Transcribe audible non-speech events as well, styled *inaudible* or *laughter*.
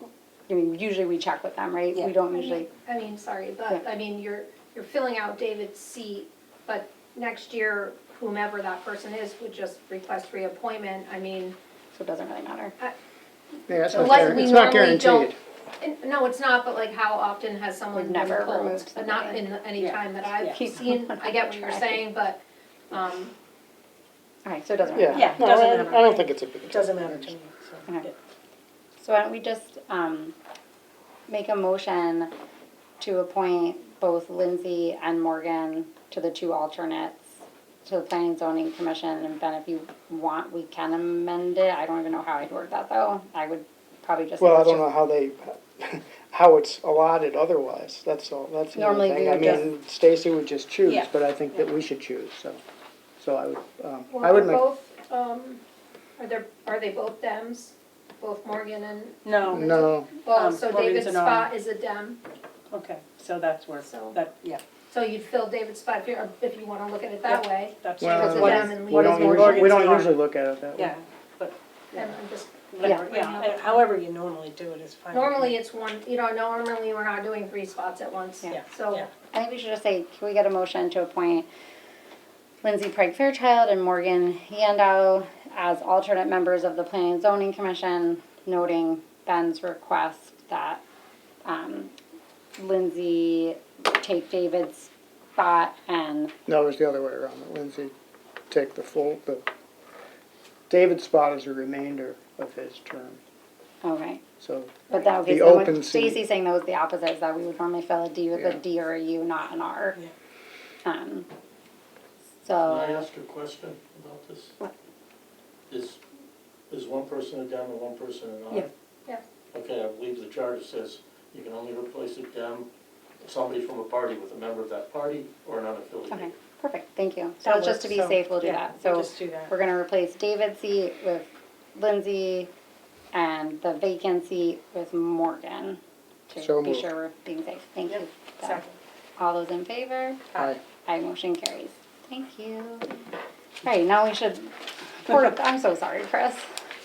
I mean, usually we check with them, right? Yeah. We don't usually, I mean, sorry, but, Yeah. I mean, you're, you're filling out David's seat, but next year, whomever that person is would just request reappointment, I mean, so it doesn't really matter. Yeah, it's not like, guaranteed, we it's not normally don't. guaranteed. and- No, it's not, but like, how often has someone We've been never pulled? removed But not somebody. in any Yeah. time that Yeah. I've *laughs* seen, I get what you're saying, but, um, Alright, so it doesn't really matter. Yeah, it no, doesn't I I matter. don't think it's a big deal. It doesn't matter to me, so. Okay. So why don't we just um, make a motion to appoint both Lindsay and Morgan to the two alternates to the Planning and Zoning Commission, and Ben, if you want, we can amend it. I don't even know how I'd word that, though. I would probably just. Well, I don't know how they, *laughs* how it's allotted otherwise, that's all, that's the Normally only we thing. I would mean, Stacy would just choose, Yeah. but I think that we should choose, so, so I would, um, I well, would are make. both, um, are there, are they both Dems? Both Morgan and, No, No, well, Um, so Morgan's David's an R. spot is a Dem, okay, so that's where, So- that, yeah, so you'd fill David's spot if you're, if you wanna look at it that Yeah. way. that's. well, a we What Dem is- and what leave is it. don't usually, we Morgan's don't yard? usually look at it that way. Yeah, but, And I'm just whatever, Yeah. yeah, however you normally do it is fine. Normally it's one, you know, normally we're not doing three spots at once, Yeah, so. yeah. I think we should just say, can we get a motion to appoint Lindsay Pike Fairchild and Morgan Yandow as alternate members of the Planning and Zoning Commission, noting Ben's request that um, Lindsay take David's spot and, No, it was the other way around, that Lindsay take the full, the, David's spot is a remainder of his term, okay. so, But that, okay, The so open what seat. Stacy's saying that was the opposite, is that we would normally fill a D with a Yeah. D or a U, not an R. Yeah. Um, Can I So, ask a question about this? Is, is one person a Dem and one person an I? Yeah. Yeah. Okay, I believe the charter says you can only replace a Dem, somebody from a party with a member of that party or an okay, unaffiliated. perfect, thank you. So That just to works, be so, safe, we'll do yeah, that. we'll So just do that. We're gonna replace David's seat with Lindsay and the vacant seat with Morgan So to be moved. sure we're being safe. Thank you. Yep, second. All those in favor? I, Aye, motion carries. Thank you. Right, now we should, poor- I'm so sorry, Chris.